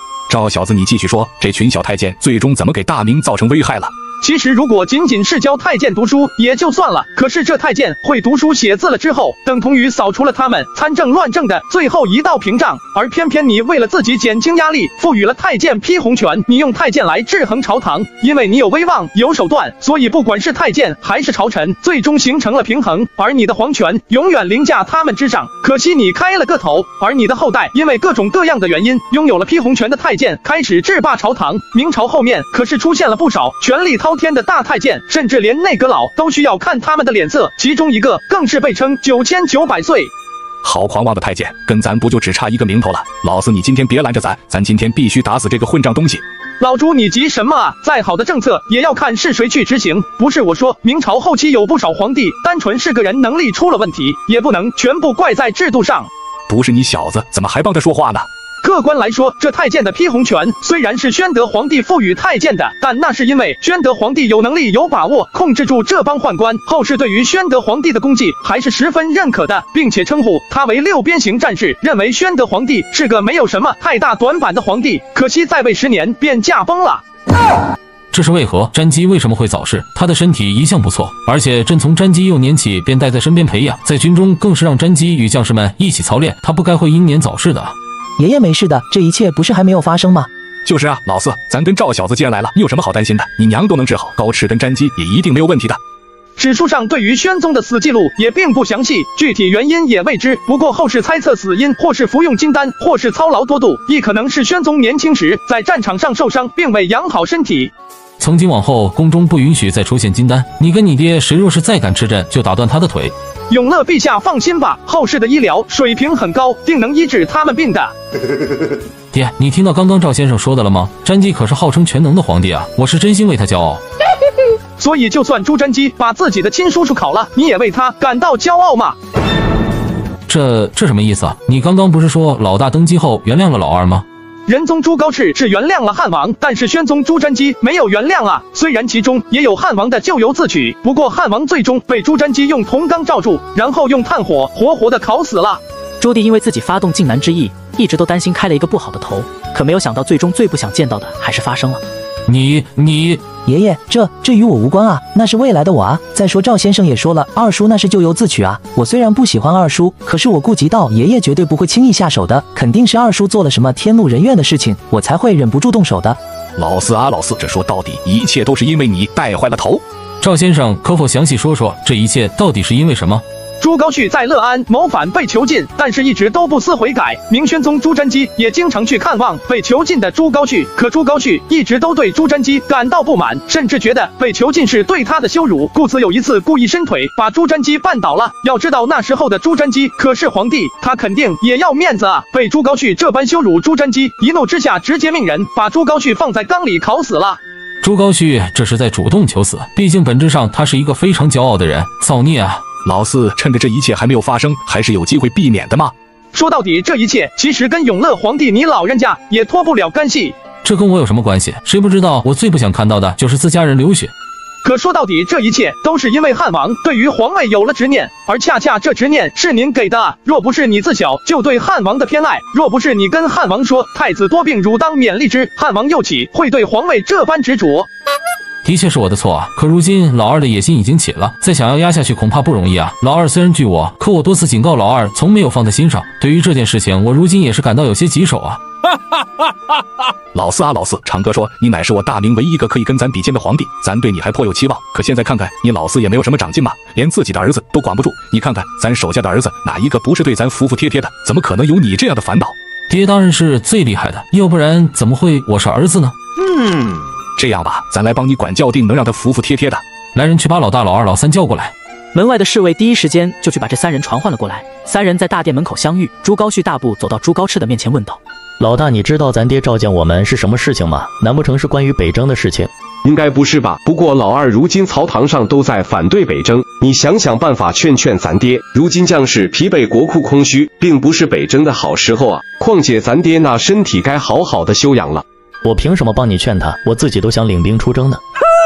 赵小子，你继续说，这群小太监最终怎么给大明造成危害了？其实，如果仅仅是教太监读书也就算了，可是这太监会读书写字了之后，等同于扫除了他们参政乱政的最后一道屏障。而偏偏你为了自己减轻压力，赋予了太监批红权，你用太监来制衡朝堂，因为你有威望、有手段，所以不管是太监还是朝臣，最终形成了平衡。而你的皇权永远凌驾他们之上。可惜你开了个头，而你的后代因为各种各样的原因，拥有了批红权的太监开始制霸朝堂。明朝后面可是出现了不少权力滔滔天的大太监，甚至连内阁老都需要看他们的脸色。其中一个更是被称九千九百岁。好狂妄的太监，跟咱不就只差一个名头了？老四，你今天别拦着咱，咱今天必须打死这个混账东西！老朱，你急什么啊？再好的政策也要看是谁去执行。不是我说，明朝后期有不少皇帝，单纯是个人能力出了问题，也不能全部怪在制度上。不是你小子，怎么还帮他说话呢？客观来说，这太监的批红权虽然是宣德皇帝赋予太监的，但那是因为宣德皇帝有能力、有把握控制住这帮宦官。后世对于宣德皇帝的功绩还是十分认可的，并且称呼他为六边形战士，认为宣德皇帝是个没有什么太大短板的皇帝。可惜在位十年便驾崩了。这是为何？詹基为什么会早逝？他的身体一向不错，而且朕从詹基幼年起便带在身边培养，在军中更是让詹基与将士们一起操练，他不该会英年早逝的。爷爷没事的，这一切不是还没有发生吗？就是啊，老四，咱跟赵小子既然来了，你有什么好担心的？你娘都能治好，高赤跟詹基也一定没有问题的。史书上对于宣宗的死记录也并不详细，具体原因也未知。不过后世猜测死因或是服用金丹，或是操劳多度，亦可能是宣宗年轻时在战场上受伤，并未养好身体。从今往后，宫中不允许再出现金丹。你跟你爹谁若是再敢吃朕，就打断他的腿。永乐陛下放心吧，后世的医疗水平很高，定能医治他们病的。爹，你听到刚刚赵先生说的了吗？詹姬可是号称全能的皇帝啊，我是真心为他骄傲。所以，就算朱瞻基把自己的亲叔叔烤了，你也为他感到骄傲吗？这这什么意思啊？你刚刚不是说老大登基后原谅了老二吗？仁宗朱高炽是原谅了汉王，但是宣宗朱瞻基没有原谅啊。虽然其中也有汉王的咎由自取，不过汉王最终被朱瞻基用铜缸罩住，然后用炭火活活的烤死了。朱棣因为自己发动靖难之役，一直都担心开了一个不好的头，可没有想到最终最不想见到的还是发生了。你你爷爷，这这与我无关啊，那是未来的我啊。再说赵先生也说了，二叔那是咎由自取啊。我虽然不喜欢二叔，可是我顾及到爷爷绝对不会轻易下手的，肯定是二叔做了什么天怒人怨的事情，我才会忍不住动手的。老四啊，老四，这说到底，一切都是因为你带坏了头。赵先生，可否详细说说这一切到底是因为什么？朱高煦在乐安谋反被囚禁，但是一直都不思悔改。明宣宗朱瞻基也经常去看望被囚禁的朱高煦，可朱高煦一直都对朱瞻基感到不满，甚至觉得被囚禁是对他的羞辱，故此有一次故意伸腿把朱瞻基绊倒了。要知道那时候的朱瞻基可是皇帝，他肯定也要面子啊！被朱高煦这般羞辱，朱瞻基一怒之下直接命人把朱高煦放在缸里烤死了。朱高煦这是在主动求死，毕竟本质上他是一个非常骄傲的人，造孽啊！老四，趁着这一切还没有发生，还是有机会避免的嘛。说到底，这一切其实跟永乐皇帝你老人家也脱不了干系。这跟我有什么关系？谁不知道我最不想看到的就是自家人流血。可说到底，这一切都是因为汉王对于皇位有了执念，而恰恰这执念是您给的。若不是你自小就对汉王的偏爱，若不是你跟汉王说太子多病，汝当勉励之，汉王又岂会对皇位这般执着？的确是我的错啊！可如今老二的野心已经起了，再想要压下去恐怕不容易啊！老二虽然惧我，可我多次警告老二，从没有放在心上。对于这件事情，我如今也是感到有些棘手啊！老四啊，老四，长哥说你乃是我大明唯一一个可以跟咱比肩的皇帝，咱对你还颇有期望。可现在看看你老四也没有什么长进嘛，连自己的儿子都管不住。你看看咱手下的儿子，哪一个不是对咱服服帖帖的？怎么可能有你这样的烦恼？爹当然是最厉害的，要不然怎么会我是儿子呢？嗯，这样吧，咱来帮你管教定能让他服服帖帖的。来人，去把老大、老二、老三叫过来。门外的侍卫第一时间就去把这三人传唤了过来。三人在大殿门口相遇，朱高煦大步走到朱高炽的面前，问道。老大，你知道咱爹召见我们是什么事情吗？难不成是关于北征的事情？应该不是吧？不过老二如今朝堂上都在反对北征，你想想办法劝劝咱爹。如今将士疲惫，国库空虚，并不是北征的好时候啊！况且咱爹那身体该好好的休养了。我凭什么帮你劝他？我自己都想领兵出征呢。